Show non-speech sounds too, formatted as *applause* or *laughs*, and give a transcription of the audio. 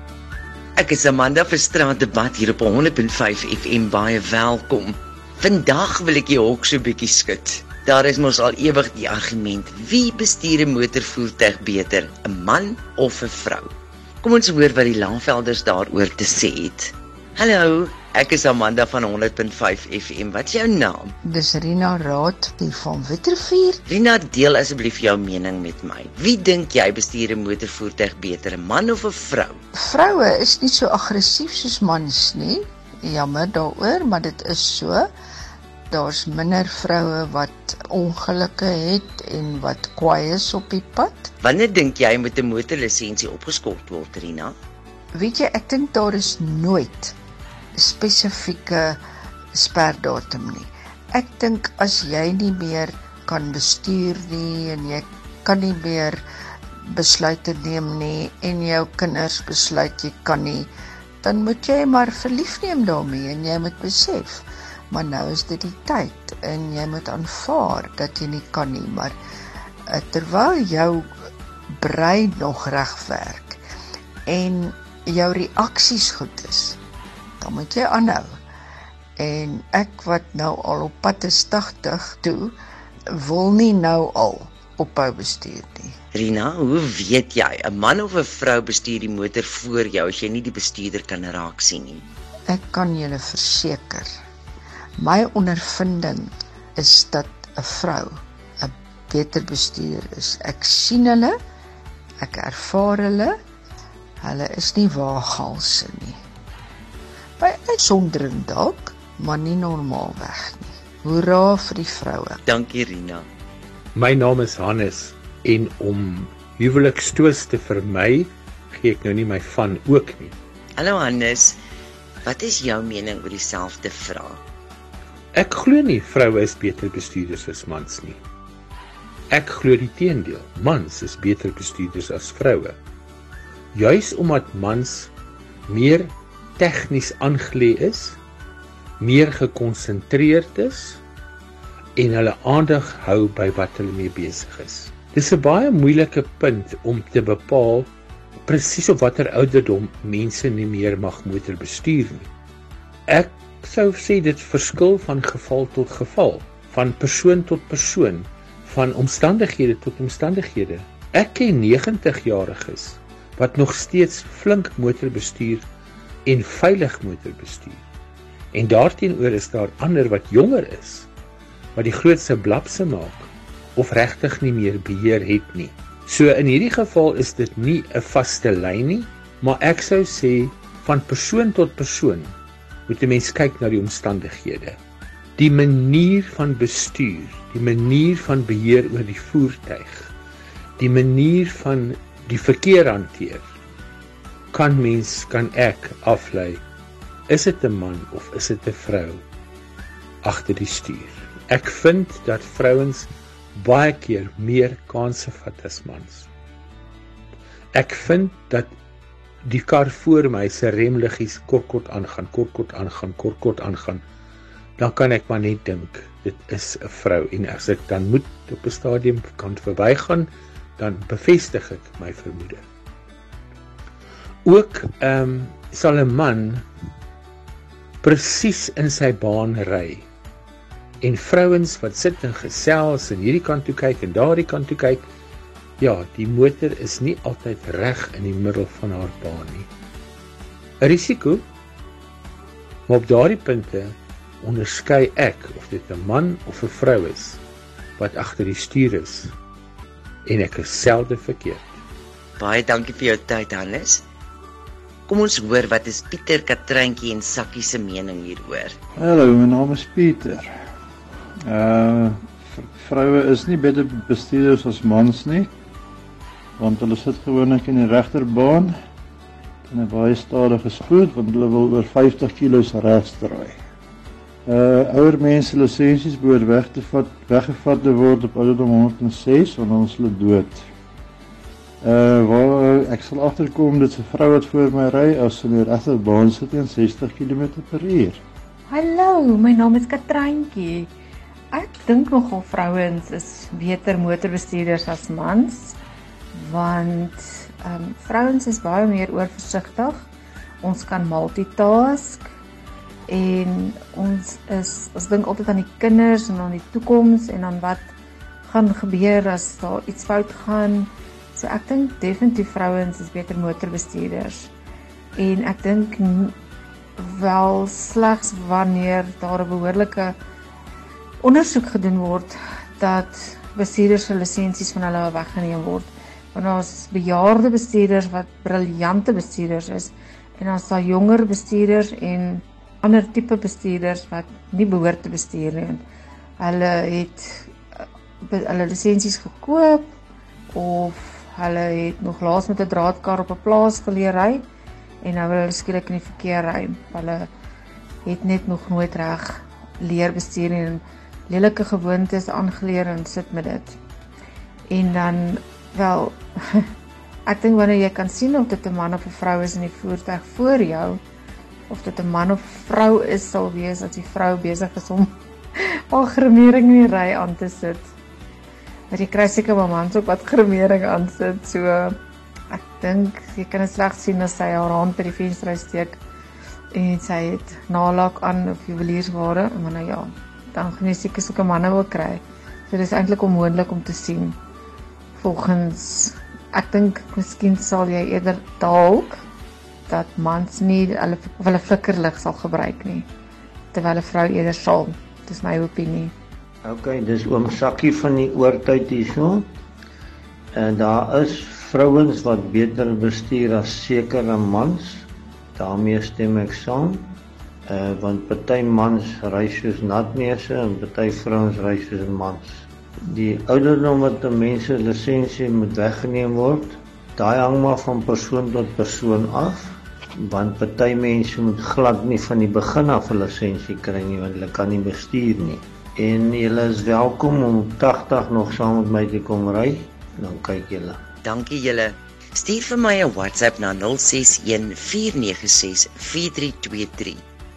Ek is Amanda vir Straatdebat hier op 100.5 FM. Baie welkom. Vandag wil ek jou ook so bietjie skud. Daar is mos al ewig die argument: wie bestuur 'n motorvoertuig beter, 'n man of 'n vrou? Kom ons hoor wat die Langvelders daaroor te sê het. Hallo, Ek is Amanda van 100.5 FM. Wat is jou naam? Dis Rina Raad van Witrifuur. Rina, deel asseblief jou mening met my. Wie dink jy bestuur 'n motorvoertuig beter, 'n man of 'n vrou? Vroue is nie so aggressief soos mans nie. Jammer daaroor, maar dit is so. Daar's minder vroue wat ongelukke het en wat kwaai is op die pad. Wanneer dink jy moet 'n motorlisensie opgeskort word, Rina? Weet jy, ek dink daar is nooit spesifieke sperdatum nie. Ek dink as jy nie meer kan bestuur nie en jy kan nie meer besluite neem nie en jou kinders besluit jy kan nie, dan moet jy maar verlief neem daarmee en jy moet besef maar nou is dit die tyd en jy moet aanvaar dat jy nie kan nie, maar uh, terwyl jou brein nog reg werk en jou reaksies goed is, dan moet jy aanhou. En ek wat nou al op pad is 80 toe, wil nie nou al ophou bestuur nie. Rina, hoe weet jy 'n man of 'n vrou bestuur die motor voor jou as jy nie die bestuurder kan raak sien nie? Ek kan julle verseker. My ondervinding is dat 'n vrou 'n beter bestuurder is. Ek sien hulle, ek ervaar hulle. Hulle is nie waaghalse nie by uitsondering dalk, maar nie normaalweg nie. Hoera vir die vroue. Dankie Rina. My naam is Hannes en om huwelikstoos te vermy, gee ek nou nie my van ook nie. Hallo Hannes. Wat is jou mening oor dieselfde vraag? Ek glo nie vroue is beter bestuurders as mans nie. Ek glo die teendeel. Mans is beter bestuurders as vroue. Juis omdat mans meer tegnies aangelê is, meer gekonsentreerd is en hulle aandag hou by wat hulle mee besig is. Dis 'n baie moeilike punt om te bepaal presies op watter ouderdom mense nie meer mag motor bestuur nie. Ek sou sê dit verskil van geval tot geval, van persoon tot persoon, van omstandighede tot omstandighede. Ek ken 90-jariges wat nog steeds flink motor bestuur en veilig motor bestuur. En daarteenoor is daar ander wat jonger is wat die grootste blapse maak of regtig nie meer beheer het nie. So in hierdie geval is dit nie 'n vaste lyn nie, maar ek sou sê van persoon tot persoon moet 'n mens kyk na die omstandighede. Die manier van bestuur, die manier van beheer oor die voertuig, die manier van die verkeer hanteer kan mens kan ek aflei? Is dit 'n man of is dit 'n vrou? Agter die stuur. Ek vind dat vrouens baie keer meer kansse vat as mans. Ek vind dat die kar voor my se remliggies kortkort aangaan kortkort aangaan kortkort aangaan. Dan kan ek maar net dink dit is 'n vrou. En as ek dan moet op 'n stadium kan verbygaan dan bevestig ek my vermoede ook ehm um, sal 'n man presies in sy baan ry. En vrouens wat sit en gesels en hierdie kant toe kyk en daardie kant toe kyk, ja, die motor is nie altyd reg in die middel van haar baan nie. 'n Risiko. Maar op daardie punte onderskei ek of dit 'n man of 'n vrou is wat agter die stuur is en ek is selde verkeerd. Baie dankie vir jou tyd, Hannes. Kom ons hoor wat is Pieter Katreintjie en Sakkie se mening hieroor. Hallo, my naam is Pieter. Uh vroue is nie beter bestuurders as mans nie. Want hulle sit gewoonlik in die regterbaan in 'n baie stadige spoed want hulle wil oor 50 km regs draai. Uh ouer mense lisensies behoort weg te vat weggevat te word op ouderdom 106 want ons hulle dood. Uh waar ek sal agterkom dit 'n vrou wat voor my ry as sy in die regterbaan sit teen 60 km/h. Hallo, my naam is Katreintjie. Ek dink nogal vrouens is beter motorbestuurders as mans. want ehm um, vrouens is baie meer oorversigtig. Ons kan multitask en ons is ons dink altyd aan die kinders en aan die toekoms en aan wat gaan gebeur as daar iets fout gaan. So ek dink definitief vrouens is beter motorbestuurders. En ek dink wel slegs wanneer daar 'n behoorlike ondersoek gedoen word dat bestuurders se lisensies van hulle weggeneem word. Want ons bejaarde bestuurders wat briljante bestuurders is en ons daai jonger bestuurders en ander tipe bestuurders wat nie behoort te bestuur nie. Hulle het eh, hulle lisensies gekoop of hulle het nog laas met 'n draadkar op 'n plaas geleer ry en nou wil hulle skielik in die verkeer ry. Hulle het net nog nooit reg leer bestuur en lelike gewoontes aangeleer en sit met dit. En dan wel *laughs* ek dink wanneer jy kan sien of dit 'n man of 'n vrou is in die voertuig voor jou, of dit 'n man of vrou is sal wees as die vrou besig is om *laughs* al gremering in die ry aan te sit. Maar jy kry seker wel mans ook wat gremering aan sit. So ek dink jy kan dit slegs sien as sy haar hand by die venster steek en sy het nalak aan of juweliersware, maar nou ja, dan gaan jy seker sulke manne ook kry. So dis eintlik onmoontlik om te sien volgens ek dink miskien sal jy eerder dalk dat mans nie hulle of hulle flikkerlig sal gebruik nie terwyl 'n vrou eerder sal. Dis my opinie. OK, dis oom Sakkie van die oortyd hierso. En daar is vrouens wat beter bestuur as sekere mans. daarmee stem ek saam. Uh want party mans ry soos natneuse en party vrouens ry soos mans. Die ouderdom wat 'n mens se lisensie moet weggeneem word, daai hang maar van persoon tot persoon af want party mense moet glad nie van die begin af 'n lisensie kry nie want hulle kan nie bestuur nie. En julle is welkom om 80 nog saam met my te kom ry. Dan kyk julle. Dankie julle. Stuur vir my 'n WhatsApp na 0614964323.